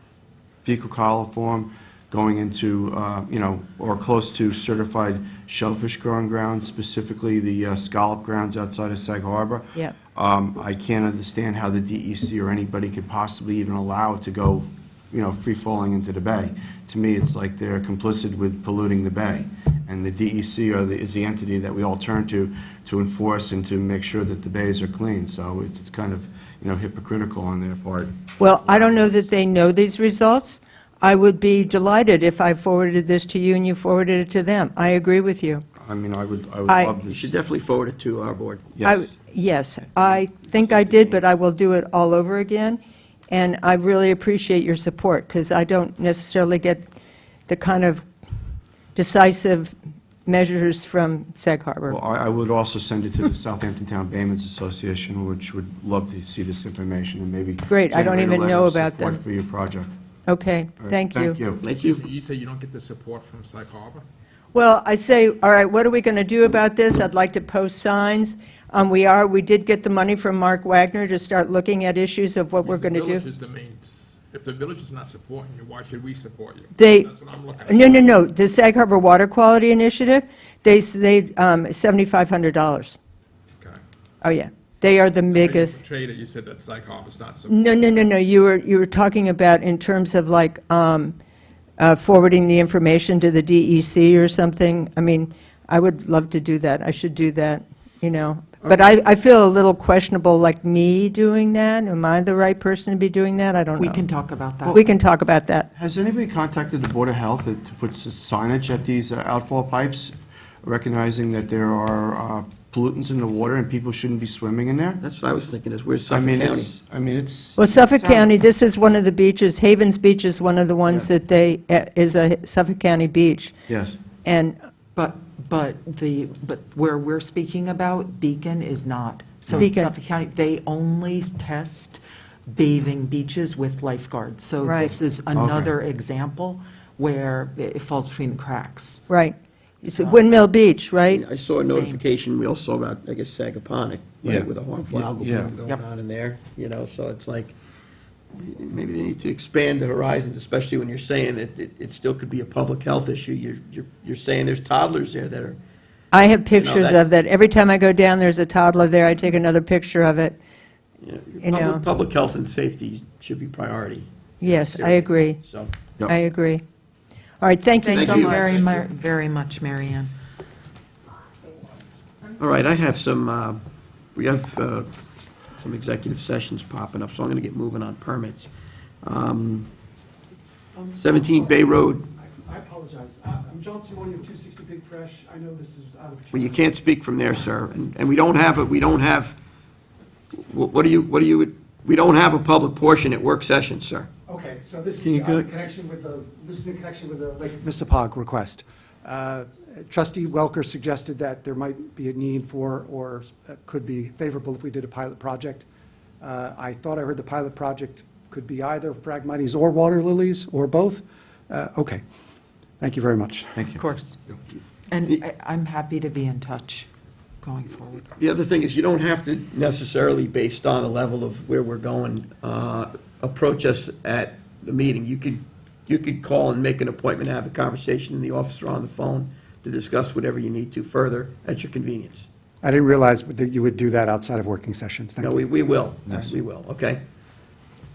fecal coliform going into, uh, you know, or close to certified shellfish growing grounds, specifically the uh, scallop grounds outside of Sag Harbor. Yep. Um, I can't understand how the DEC or anybody could possibly even allow it to go, you know, free-falling into the bay. To me, it's like they're complicit with polluting the bay. And the DEC are the, is the entity that we all turn to, to enforce and to make sure that the bays are clean. So it's, it's kind of, you know, hypocritical on their part. Well, I don't know that they know these results. I would be delighted if I forwarded this to you and you forwarded it to them. I agree with you. I mean, I would, I would I- love You this. should definitely forward it to our board. I- Yes. Yes, I think I did, but I will do it all over again, and I really appreciate your support, because I don't necessarily get the kind of decisive measures from Sag Harbor. Well, I I would also send it to the Southampton Town Baymen's Association, which would love to see this information and maybe. Great, I don't generate a even letter know of about support them. For your project. Okay, All right, thank you. Thank you. Thank So you. you say you don't get the support from Sag Harbor? Well, I say, all right, what are we going to do about this? I'd like to post signs. Um, We are, we did get the money from Mark Wagner to start looking at issues of what we're going to The do. village is the main, s- if the village is not supporting you, why should we support you? They, That's what I'm looking at. no, no, no, the Sag Harbor Water Quality Initiative, they, s- they, um, $7,500. Okay. Oh, yeah, they are the But you biggest. portrayed it, you said that Sag Harbor's not supporting. No, no, no, no, you were, you were talking about in terms of like um, uh, forwarding the information to the DEC or something. I mean, I would love to do that, I should do that, you know. But I, I feel a little questionable, like me doing that, am I the right person to be doing that? I don't know. We can talk about that. We can talk about that. Has anybody contacted the Board of Health to put s- signage at these uh, outfall pipes, recognizing that there are uh, pollutants in the water and people shouldn't be swimming in there? That's what I was thinking, is where's I Suffolk mean, County? it's, I mean, it's. Well, Suffolk it's out- County, this is one of the beaches, Havens Beach is one of the ones Yeah. that they, eh, is a Suffolk County beach. Yes. And, But, but the, but where we're speaking about, Beacon is not. So Beacon. Suffolk County, they only test bathing beaches with lifeguards. So Right. this is another example where it it falls between the cracks. right, it's Windmill Beach, right? I saw a Same. notification, we all saw about, I guess, Sagaponic, Yeah. right, with a harmful algal Yeah. bloom going on in there, you know, so it's like, maybe they need to expand the horizons, especially when you're saying that it, it still could be a public health issue. You're, you're, you're saying there's toddlers there that are, I have pictures that- of that. Every time I go down, there's a toddler there, I take another picture of it. you know, your You know. public, public health and safety should be priority. Yes, I Seriously. agree, So, Yep. I agree. All right, thank you Thank so you much. very, mu- very much, Mary Ann. all right, I have some, uh, we have, uh, some executive sessions popping up, so I'm gonna get moving on permits. Um, Seventeen Bay Road, I apologize. Uh, I'm John Simone of 260 Big Fresh. I know this is out of. Well, you can't speak from there, sir, and, and we don't have, a we don't have, wh- what do you, what do you, we don't have a public portion at work session, sir. Okay, so this Can you is go- uh, connection with the, this is in connection with the Lake Missapog request. Uh, Trustee Welker suggested that there might be a need for, or uh, could be favorable if we did a pilot project. Uh, I thought I heard the pilot project could be either Phragmites or water lilies, or both. Uh, Okay, thank you very much. Thank you. Of course. And I- I'm happy to be in touch going forward. The other thing is, you don't have to necessarily, based on the level of where we're going, uh, approach us at the meeting. You could, you could call and make an appointment, have a conversation in the office or on the phone to discuss whatever you need to further at your convenience. I didn't realize that you would do that outside of working sessions. Thank No, you. we, we will. We will, okay?